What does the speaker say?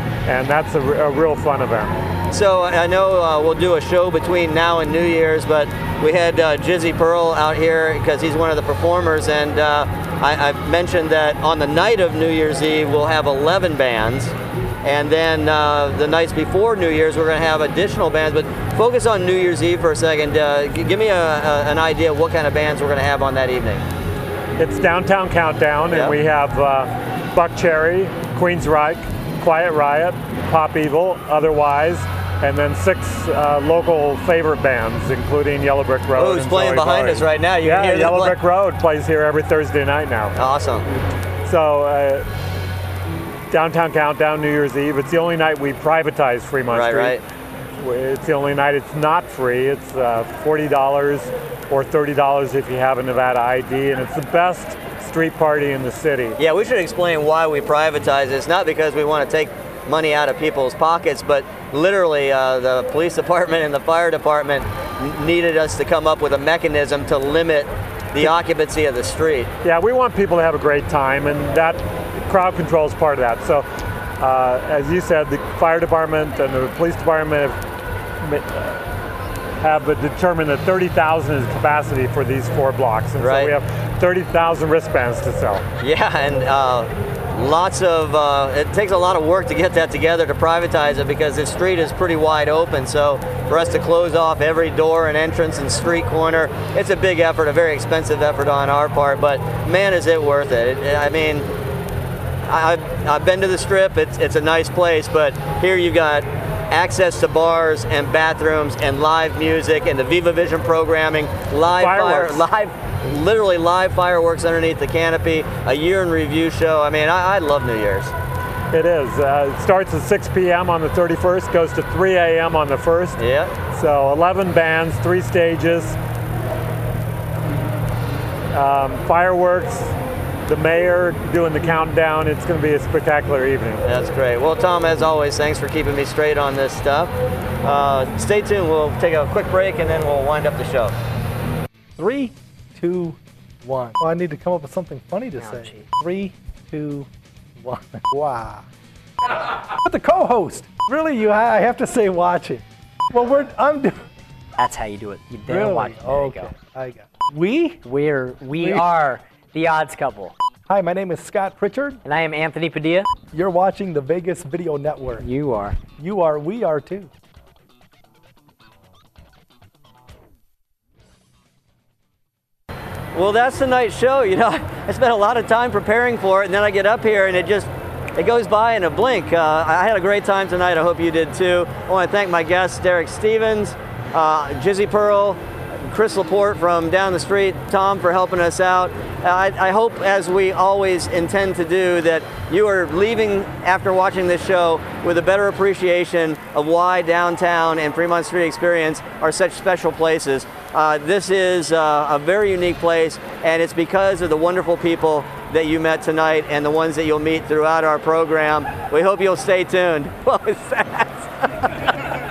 And that's a real fun event. So I know uh, we'll do a show between now and New Year's, but we had uh, Jizzy Pearl out here because he's one of the performers, and uh, I, I mentioned that on the night of New Year's Eve we'll have 11 bands, and then uh, the nights before New Year's we're going to have additional bands. But focus on New Year's Eve for a second. Uh, give me a, a, an idea of what kind of bands we're going to have on that evening. It's Downtown Countdown, Yeah. and we have uh, Buck Cherry, Queensryche, Quiet Riot, Pop Evil, Otherwise, and then six uh, local favorite bands, including Yellow Brick Road. Who's playing Zoe behind us right now? You yeah, Yellow Brick Road plays here every Thursday night now. Awesome. So, uh, Downtown Countdown, New Year's Eve. It's the only night we privatize Fremont Right, Street. right. It's the only night it's not free. It's uh, $40 or $30 if you have a Nevada ID, and it's the best street party in the city. Yeah, we should explain why we privatize it. It's not because we want to take money out of people's pockets, but literally uh, the police department and the fire department needed us to come up with a mechanism to limit the occupancy of the street. Yeah, we want people to have a great time, and that crowd control is part of that. So Uh, as you said, the fire department and the police department have, have determined that 30,000 is capacity for these four blocks. And Right. so we have 30,000 wristbands to sell. Yeah, and uh, lots of, uh, it takes a lot of work to get that together to privatize it because the street is pretty wide open. So for us to close off every door and entrance and street corner, it's a big effort, a very expensive effort on our part, but man, is it worth it. it I mean, I've, I've been to the strip, it's, it's a nice place, but here you've got access to bars and bathrooms and live music and the Viva Vision programming, live Fireworks. fire, live, literally live fireworks underneath the canopy, a year in review show. I mean, I, I love New Year's. It is. Uh, it starts at 6 p.m. on the 31st, goes to 3 a.m. on the 1st. Yeah. So 11 bands, three stages, um, fireworks, the mayor doing the countdown. It's going to be a spectacular evening. That's great. Well, Tom, as always, thanks for keeping me straight on this stuff. Uh, stay tuned. We'll take a quick break and then we'll wind up the show. Three, two, one. Oh, I need to come up with something funny to say. Three, two, one. Wow. But the co-host. Really, you? I have to say, watching. Well, we're. I'm. doing. That's how you do it. You dare Really? watch. There okay. you go. I got. We? We're we, We- are the odds couple. Hi, my name is Scott Pritchard. And I am Anthony Padilla. You're watching the Vegas Video Network. You are. You are. We are too. Well, that's tonight's show. You know, I spent a lot of time preparing for it, and then I get up here, and it just it goes by in a blink. Uh, I had a great time tonight. I hope you did too. I want to thank my guests, Derek Stevens, uh, Jizzy Pearl, Chris Laporte from down the street, Tom for helping us out. I, I hope, as we always intend to do, that you are leaving after watching this show with a better appreciation of why downtown and Fremont Street Experience are such special places. Uh, this is uh, a very unique place, and it's because of the wonderful people that you met tonight and the ones that you'll meet throughout our program. We hope you'll stay tuned. What was that?